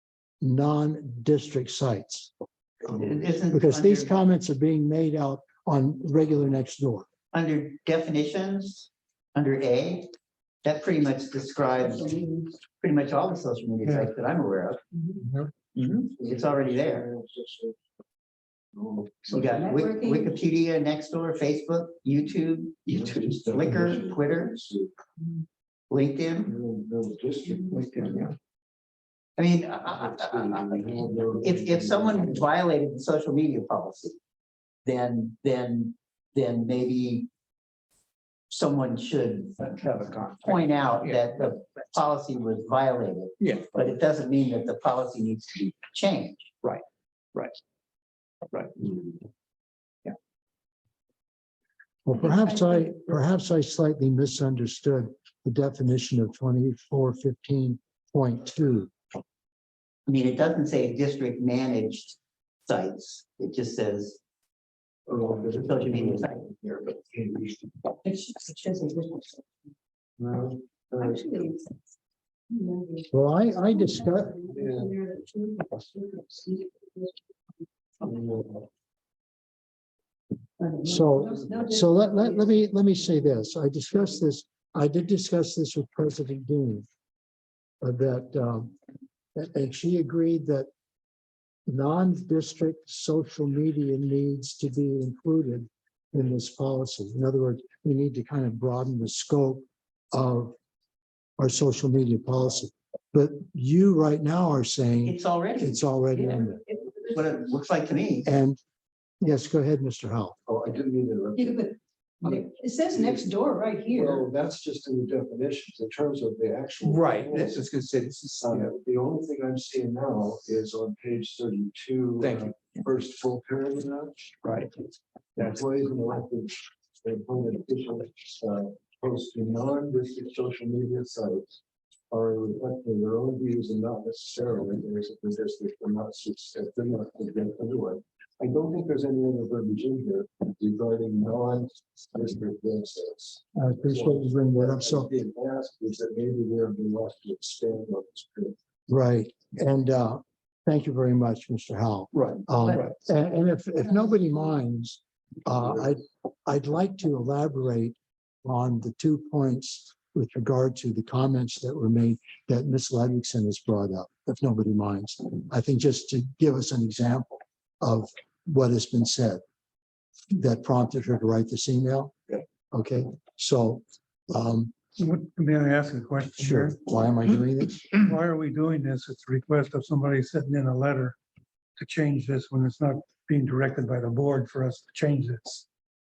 non-district sites. Um, It isn't Because these under- comments are being made out on regular next door. Under definitions, under A, that pretty much describes pretty much all the social media sites that I'm aware of. Yep. Mm-hmm. Mhm, It's already there. You got Wik- Networking. Wikipedia, Nextdoor, Facebook, YouTube, YouTube, Flickr, Twitter, LinkedIn. LinkedIn, yeah. I mean, I- I- I- I- if, if someone violated the social media policy, then, then, then maybe someone should point out that the policy was violated. Yeah. But it doesn't mean that the policy needs to be changed. Well, perhaps I, perhaps I slightly misunderstood the definition of twenty-four fifteen point two. I mean, it doesn't say district managed sites. It just says social media site. Actually, it's- Well, I, I discussed, So- So let, let, let me, let me say this. I discussed this, I did discuss this with President Dean. uh, That, um, a- and she agreed that non-district social media needs to be included in this policy. In other words, we need to kind of broaden the scope of our social media policy. But you right now are saying It's already, it's already in there. what it looks like to me. And yes, go ahead, Mr. Howell. Oh, I didn't mean to interrupt. Yeah, but It says next door right here. Well, that's just in the definitions, in terms of the actual. Right, Um, that's rules. just gonna say, this is, Uh, yeah, The only thing I'm seeing now is on page thirty-two. Thank uh, you. First full paragraph. right. Employees and elected appointed officials uh, post to non-district social media sites are reflecting their own views and not necessarily theirs of the district and not suits that they're not against anyone. I don't think there's any other verbiage in here regarding non-district websites. I Uh, appreciate you bringing that up. So Being asked is that maybe there'd be left to expand on this. group. Right, and uh, thank you very much, Mr. Howell. Right, Um, right. And and if, if nobody minds, uh, I'd, I'd like to elaborate on the two points with regard to the comments that were made that Ms. Ludwigson has brought up, if nobody minds. I think just to give us an example of what has been said that prompted her to write this email. Yeah. Okay, so, um, What- May I ask a question? sure, why am I doing this? here? Mm-hmm. Why are we doing this? It's a request of somebody sitting in a letter to change this when it's not being directed by the board for us to change this.